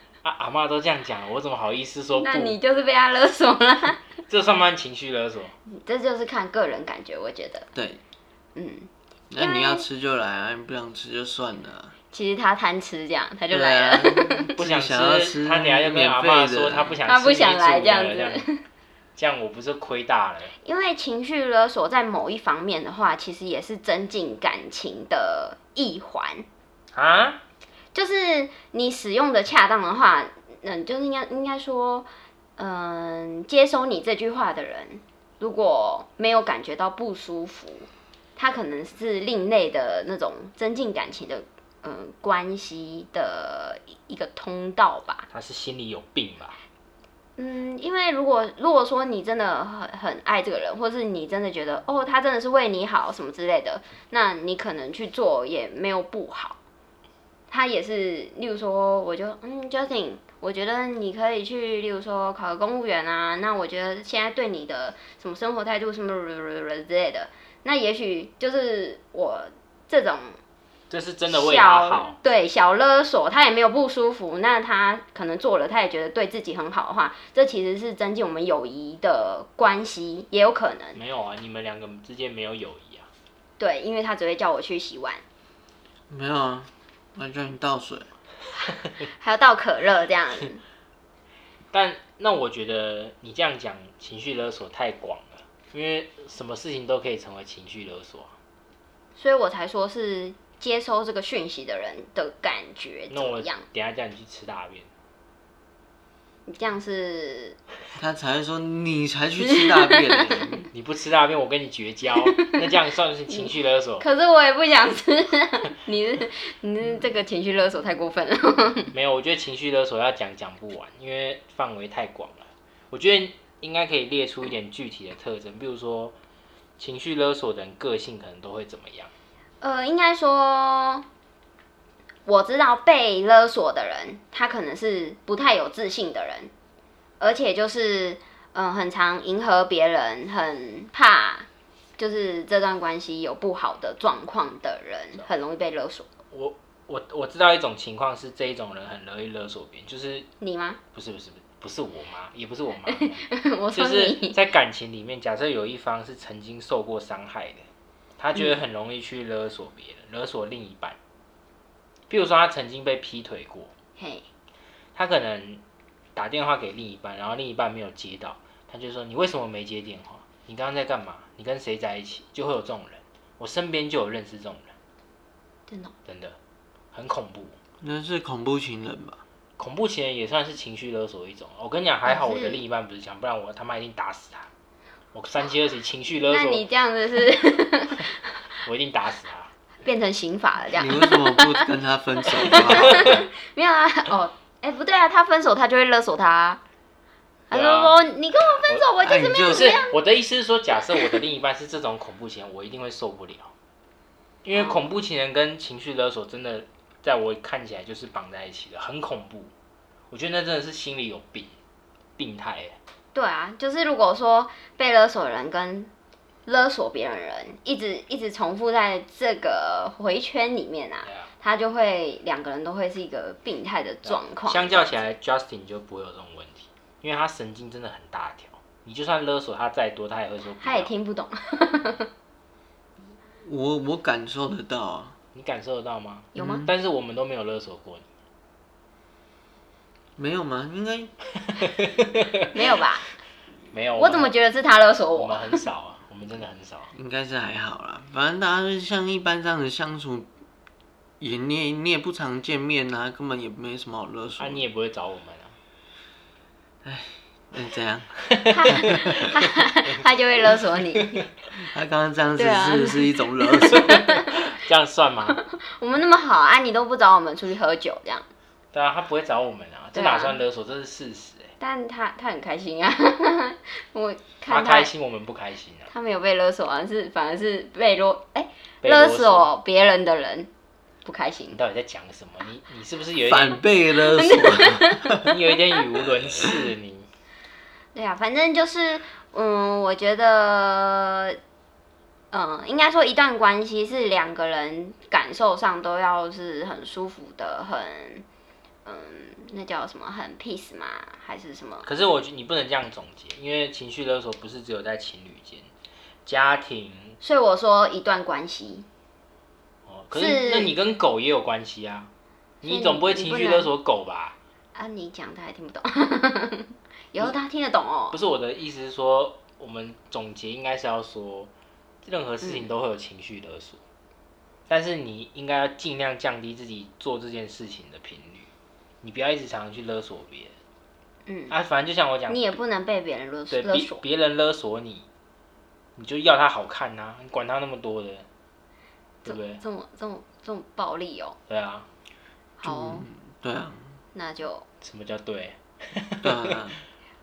啊，阿妈都这样讲，我怎么好意思说那你不？就是被他勒索啦。这算不算情绪勒索？ 这就是看个人感觉，我觉得，对，嗯，那你要吃就来啊，你不想吃就算了啊。其实他贪吃，这样他就对来了。啊， 不自己想想要吃他等下又跟阿免妈说费的他不想吃，他不想来这样这样子，这样我不是亏大了？因为情绪勒索在某一方面的话，其实也是增进感情的一环。啊，就是你使用的恰当的话，嗯，就是应该应该说，嗯，接收你这句话的人，如果没有感觉到不舒服，他可能是另类的那种增进感情的，嗯，关系的一个通道吧。他是心里有病吧？嗯，因为如果如果说你真的很很爱这个人，或是你真的觉得哦，他真的是为你好什么之类的，那你可能去做也没有不好。他也是，例如说，我就嗯，Justin，我觉得你可以去，例如说考个公务员啊。那我觉得现在对你的什么生活态度什么之类的，那也许就是我这种这是真的啊为他小好，对小勒索，他也没有不舒服，那他可能做了，他也觉得对自己很好的话，这其实是增进我们友谊的关系，也有可能没有啊？你们两个之间没有友谊啊？对，因为他只会叫我去洗 碗，没有啊，那叫你倒水。还要倒可乐这样子，但那我觉得你这样讲情绪勒索太广了，因为什么事情都可以成为情绪勒索啊。所以我才说是接收这个讯息的人的感觉那怎我么等样？一下叫你去吃大便，你这样是他才会说你才去吃大便呢，你不吃大便我跟你 绝交，那这样算是情绪勒索？可是我也不想吃， 你是你是这个情绪勒索太过分了。没有，我觉得情绪勒索要讲讲不完，因为范围太广了。我觉得应该可以列出一点具体的特征，比如说情绪勒索的人个性可能都会怎么样？呃，应该说，我知道被勒索的人，他可能是不太有自信的人，而且就是嗯、呃很常迎合别人，很怕就是这段关系有不好的状况的人，很容易被勒索。我我我知道一种情况是这一种人很容易勒索别人，就是你吗？ 不是不是不是不是我妈，也不是我妈，我就说是你，在感情里面，假设有一方是曾经受过伤害的，他觉嗯得很容易去勒索别人，勒索另一半。比如说他曾经被劈腿过，嘿，他可能打电话给另一半，然后另一半没有接到，他就说你为什么没接电话？你刚刚在干嘛？你跟谁在一起？就会有这种人，我身边就有认识这种人，真的哦，真的很恐怖。 那是恐怖情人吧？恐怖情人也算是情绪勒索一种。我跟你讲，还好我是的另一半不是这样，不然我他妈一定打死他。我三七二十一情绪勒那索，你这样子 是我一定打死他。变成刑法了这样你？为什么不跟他分手啊？没有啊，哦，哎、不对啊，他分手他就会勒索他啊、他对就啊哎说、哦你跟我分手， 我就是哎你不就是我的意思是说，假设我的另一半是这种恐怖情人，我一定会受不了，因哦为恐怖情人跟情绪勒索真的，在我看起来就是绑在一起的，很恐怖。我觉得那真的是心里有病，病态欸耶。对啊，就是如果说被勒索的人跟勒索别人的人一直一直重复在这个回圈里面啊，对啊，他就会两个人都会是一个病态的状况。相较起来，Justin 就不会有这种问题，因为他神经真的很大条。你就算勒索他再多，他也会说不他也要。听不 懂，我我感受得到啊，你感受得到吗？有吗？但是我们都没有勒索过你，没有吗？应该没有吧？没有。我怎么觉得是他勒索我我？们很少啊？我们真的很少。应该是还好啦，反正大家就是像一般这样子相处，也你也你也不常见面啊，根本也没什么好勒索啊，。你也不会找我们啊。嗯，这样，他就会勒索 你。他刚刚这样子 对啊是不是一种勒索？这样算吗？我们那么好啊，你都不找我们出去喝酒这样，对啊，他不会找我们啊，这对啊哪算勒索？这是事实哎、但他他很开心啊。 我他看他开心，我们不开心啊。他没有被勒索啊，是反而是被勒哎、被勒索，索别人的人不开心你。到底在讲什么？你你是不是有一点反被勒 索， 你有一点语无伦次？你对啊，反正就是，嗯，我觉得，嗯、嗯，应该说一段关系是两个人感受上都要是很舒服的，很嗯，那叫什么？很 peace 吗？还是什么？可是我觉得你不能这样总结，因为情绪勒索不是只有在情侣间，家庭所以我说一段关系，哦，可是是那你跟狗也有关系啊，所以你总不会你情不绪能勒索狗吧？啊，你讲他还听不懂， 以后他听得懂哦不。是我的意思是说，我们总结应该是要说，任何事情都会有情绪勒索，但是你应该要尽量降低自己做这件事情的频率，你不要一直常常去勒索别人嗯，啊。反正就像我讲，你也不能被别人勒对勒别索。别人勒索你，你就要他好看呐、啊你管他那么多的，对不对？这么这么这么暴力哦。对啊，好哦，对啊，那就什么叫对？对啊，对啊